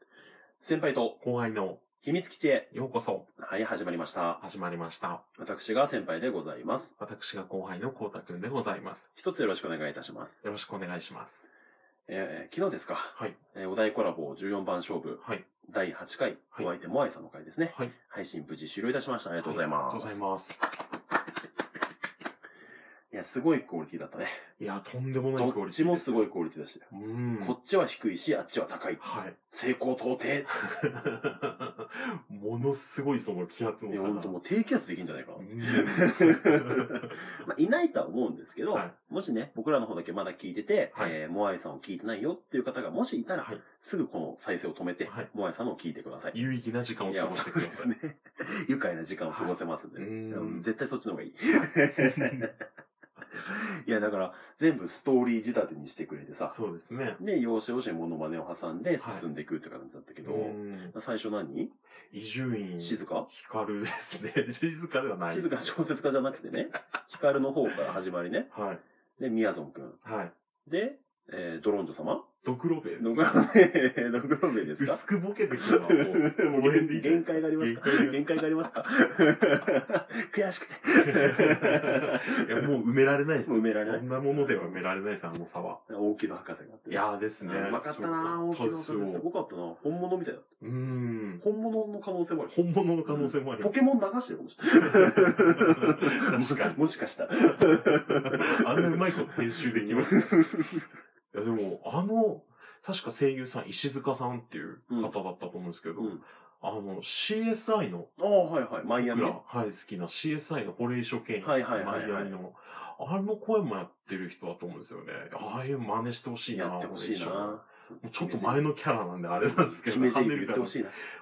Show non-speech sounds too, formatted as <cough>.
先輩と後輩の秘密基地へ。ようこそはい、始まりました。始まりました。私が先輩でございます。私が後輩のこうたくんでございます。一つよろしくお願いいたします。よろしくお願いします。えー昨日ですか。はい。えーお題コラボ14番勝負はい。第8回、はいお相手も愛さんの回ですね。はい。あり配信無事終了いたしました。ありがとうございます。ありがとうございます。いや、すごいクオリティだったね。いや、とんでもないクどオっリちティもですす。ごいクオリティだし、うん。こっちは低いし、あっちは高い。はい。成功到底。いものすごい <laughs> その気圧のや、差ほが。んともう低気圧できんじゃないかなう。 <laughs> んまあ、いないとは思うんですけど、はいもしね、僕らの方だけまだ聞いてて、はいえーモアイさんを聞いてないよっていう方がもしいたら、はいすぐこの再生を止めて、はいモアイさんのを聞いてください。有意義な時間をい過や、ごしてそくうだでさすい。ね。 <laughs> 愉快な時間を過ごせますんで、うねうんん。絶対そっちの方が <laughs> いい。はいや、だから、全部ストーリー仕立てにしてくれてさ、そうですね。で、要所要所にモノマネを挟んで進んでいくって感じだったけど、うん最初何伊集院静か光ですね。 <laughs> 静かではない。静か小説家じゃなくて <laughs> ね、ヒカルの方から始まりね。はい。で、みやぞんくん。はい。で、えー、ドロンジョ様ドクロベですドグロベ、ドグロベですか薄くボケてくるのはもう、もうこの辺でいいじゃない限界がありますか限界が限界がありますか悔しくて。いや、もう埋められないですよ。もう埋められないそんなものでは埋められないです、あの差は。大木戸博士があっていね。やーですうね。ん、うまかったな大木戸そう博士。すごかったな本物みたいだった。うーん。本物の可能性もある。本物の可能性もありポまケモン流してるかもしれない。す。確かに。もしかしたら。あんなうまいこと編集できます。いや、でも、あの、確か声優さん、石塚さんっていう方だったと思うんですけど、うんあの、CSI の、ああ、はいはい。マイアミね。僕らはい、好きな CSI のホレイショケイン、はいはいはいはいマイアミの、あの声もやってる人だと思うんですよね。ああいう真似してほしいなやってほしいホレイショケインもな。うちょっと前のキャラなんであれなんですけど、決め台詞跳ね言るっかてらほしいな。